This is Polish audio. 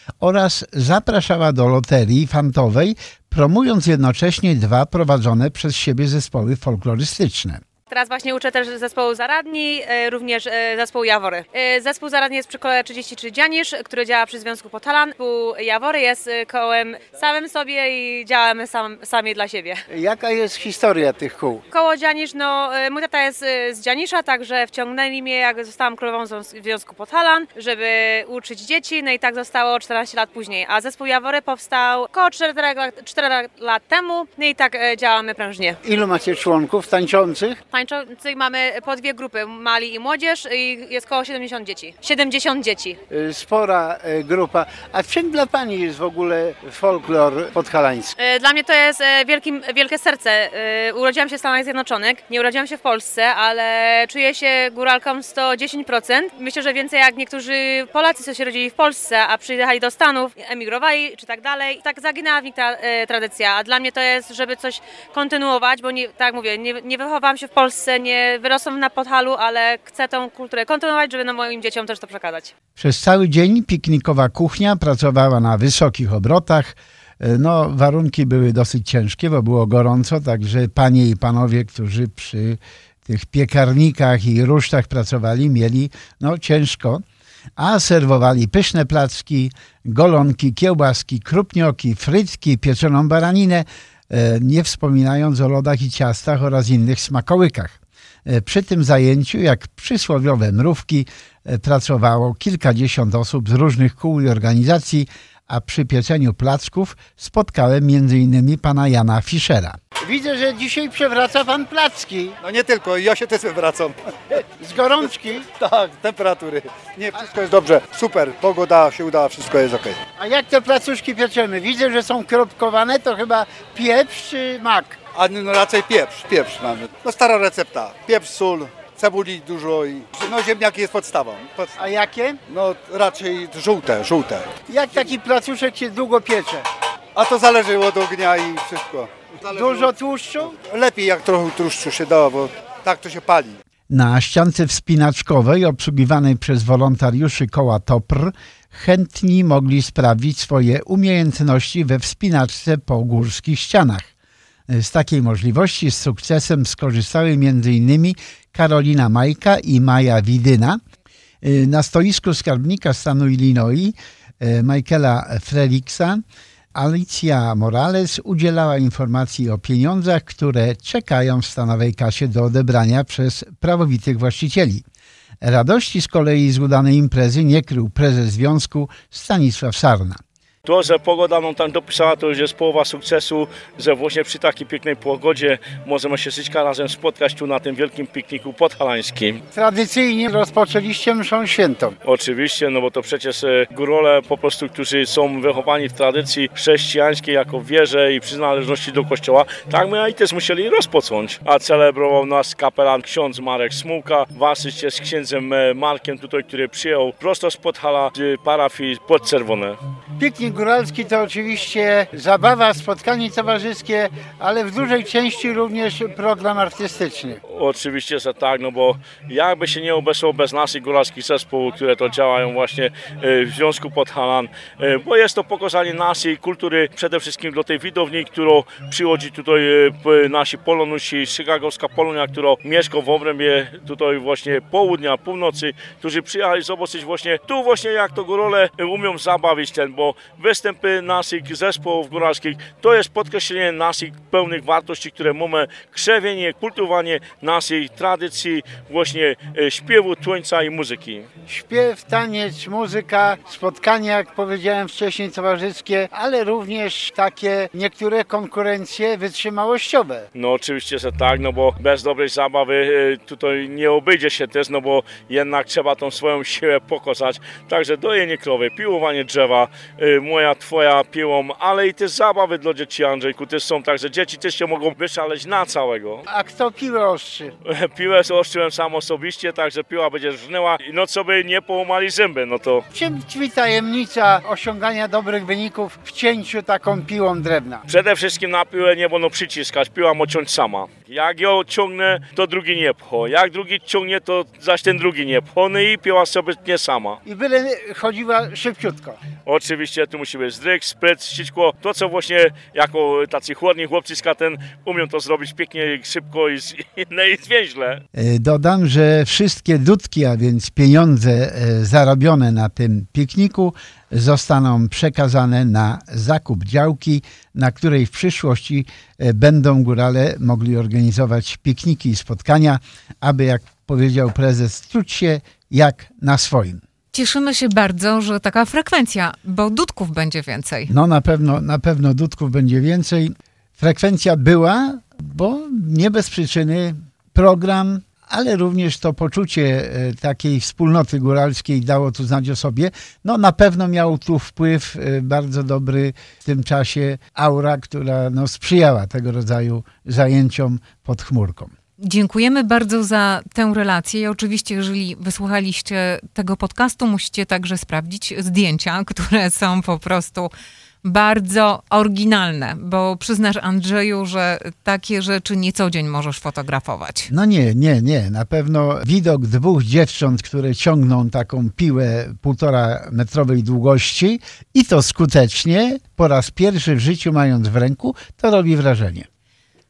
oraz zapraszała do loterii fantowej, promując jednocześnie dwa prowadzone przez siebie zespoły folklorystyczne. Teraz właśnie uczę też zespołu Zaradni, e, również e, zespołu Jawory. E, Zespół Zaradni jest przy kole 33 Dzianisz, który działa przy Związku Potalan. Zespół Jawory jest kołem samym sobie i działamy sam, sami dla siebie. Jaka jest historia tych kół? Koło Dzianisz, no mój tata jest z Dzianisza, także wciągnęli mnie, jak zostałam królową Związku- Potalan, żeby uczyć dzieci, no i tak zostało 14 lat później. A zespół Jawory powstał około 4 lat, 4 lat temu, no i tak działamy prężnie. Ilu macie członków tańczących? Mamy po dwie grupy, mali i młodzież i jest około 70 dzieci. 70 dzieci. Y, Spora y, grupa. A czym dla Pani jest w ogóle folklor podhalański? E, Dla mnie to jest wielkim, wielkie serce. Urodziłam się w Stanach Zjednoczonych, nie urodziłam się w Polsce, ale czuję się góralką 110%. Myślę, że więcej jak niektórzy Polacy, co się rodzili w Polsce, a przyjechali do Stanów, emigrowali czy tak dalej. Tak zaginęła w nich ta tradycja. A dla mnie to jest, żeby coś kontynuować, bo nie, tak mówię, nie, nie wychowałam się w Polsce, nie wyrosłam na Podhalu, ale chcę tą kulturę kontynuować, żeby no, moim dzieciom też to przekazać. Przez cały dzień piknikowa kuchnia pracowała na wysokich obrotach. Y, No, warunki były dosyć ciężkie, bo było gorąco, także panie i panowie, którzy przy tych piekarnikach i rusztach pracowali, mieli no ciężko, a serwowali pyszne placki, golonki, kiełbaski, krupnioki, frytki, pieczoną baraninę, e, nie wspominając o lodach i ciastach oraz innych smakołykach. E, Przy tym zajęciu, jak przysłowiowe mrówki, e, pracowało kilkadziesiąt osób z różnych kół i organizacji, a przy pieczeniu placków spotkałem m.in. pana Jana Fischera. Widzę, że dzisiaj przewraca pan placki. No nie tylko, ja się też wracam. Z gorączki? tak, temperatury. Nie, wszystko jest dobrze. Super, pogoda się udała, wszystko jest ok. A jak te placuszki pieczemy? Widzę, że są kropkowane, to chyba pieprz czy mak? A no raczej pieprz, pieprz mamy. No stara recepta. Pieprz, sól, cebuli dużo i no ziemniaki jest podstawą. Pod... A jakie? No raczej żółte, żółte. Jak taki placuszek się długo piecze? A to zależy od ognia i wszystko. Dużo tłuszczu? Lepiej jak trochę tłuszczu się da, bo tak to się pali. Na ściance wspinaczkowej obsługiwanej przez wolontariuszy koła TOPR chętni mogli sprawdzić swoje umiejętności we wspinaczce po górskich ścianach. Z takiej możliwości z sukcesem skorzystały m.in. Karolina Majka i Maja Widyna. Na stoisku skarbnika stanu Illinois e, Michaela Freliksa Alicja Morales udzielała informacji o pieniądzach, które czekają w stanowej kasie do odebrania przez prawowitych właścicieli. Radości z kolei z udanej imprezy nie krył prezes związku Stanisław Sarna. To, że pogoda nam tam dopisała, to już jest połowa sukcesu, że właśnie przy takiej pięknej pogodzie możemy się wszystkim razem spotkać tu na tym wielkim pikniku podhalańskim. Tradycyjnie rozpoczęliście mszą świętą. Oczywiście, no bo to przecież e, górole po prostu, którzy są wychowani w tradycji chrześcijańskiej jako wierze i przynależności do kościoła, tak my i też musieli rozpocząć. A celebrował nas kapelan ksiądz Marek Smułka w asyście z księdzem e, Markiem tutaj, który przyjął prosto z Podhala parafii Podczerwone. Piknik góralski to oczywiście zabawa, spotkanie towarzyskie, ale w dużej części również program artystyczny. Oczywiście, że tak, no bo jakby się nie obeszło bez naszych góralskich zespołów, które to działają właśnie e, w Związku Podhalan, e, bo jest to pokazanie naszej kultury, przede wszystkim do tej widowni, którą przychodzi tutaj e, nasi polonusi, chicagowska Polonia, która mieszka w obrębie tutaj właśnie południa, północy, którzy przyjechali zobaczyć właśnie tu właśnie jak to górole umią zabawić ten, bo występy naszych zespołów góralskich to jest podkreślenie naszych pełnych wartości, które mamy, krzewienie, kultywowanie naszej tradycji właśnie e, śpiewu, tańca i muzyki. Śpiew, taniec, muzyka, spotkania, jak powiedziałem wcześniej, towarzyskie, ale również takie niektóre konkurencje wytrzymałościowe. No oczywiście, że tak, no bo bez dobrej zabawy e, tutaj nie obejdzie się też, no bo jednak trzeba tą swoją siłę pokazać. Także dojenie krowy, piłowanie drzewa, e, moja, twoja piłą, ale i też zabawy dla dzieci Andrzejku też są, także dzieci też się mogą wyszaleć na całego. A kto piłę ostrzy? Piłę ostrzyłem sam osobiście, także piła będzie żnęła i no co by nie połamali zęby, no to Czym tkwi tajemnica osiągania dobrych wyników w cięciu taką piłą drewna? przede wszystkim na piłę nie wolno przyciskać, piła ma ciąć sama. Jak ją ciągnę, to drugi nie pcho. Jak drugi ciągnie, to zaś ten drugi nie pcho. No i piła sobie nie sama. I byle chodziła szybciutko. Oczywiście tu musi być zdryk, spryt, ściśko. To, co właśnie jako tacy chłodni chłopcy z katen umią to zrobić pięknie, szybko i, no i zwięźle. E, Dodam, że wszystkie dudki, a więc pieniądze e, zarobione na tym pikniku zostaną przekazane na zakup działki, na której w przyszłości e, będą górale mogli organizować pikniki i spotkania, aby, jak powiedział prezes, czuć się jak na swoim. Cieszymy się bardzo, że taka frekwencja, bo dudków będzie więcej. No na pewno, na pewno dudków będzie więcej. Frekwencja była, bo nie bez przyczyny program, ale również to poczucie e, takiej wspólnoty góralskiej dało tu znać o sobie. No na pewno miał tu wpływ e, bardzo dobry w tym czasie aura, która no, sprzyjała tego rodzaju zajęciom pod chmurką. Dziękujemy bardzo za tę relację. I oczywiście, jeżeli wysłuchaliście tego podcastu, musicie także sprawdzić zdjęcia, które są po prostu bardzo oryginalne, bo przyznasz Andrzeju, że takie rzeczy nie co dzień możesz fotografować. No nie, nie, nie. Na pewno widok dwóch dziewcząt, które ciągną taką piłę półtora metrowej długości i to skutecznie, po raz pierwszy w życiu mając w ręku, to robi wrażenie.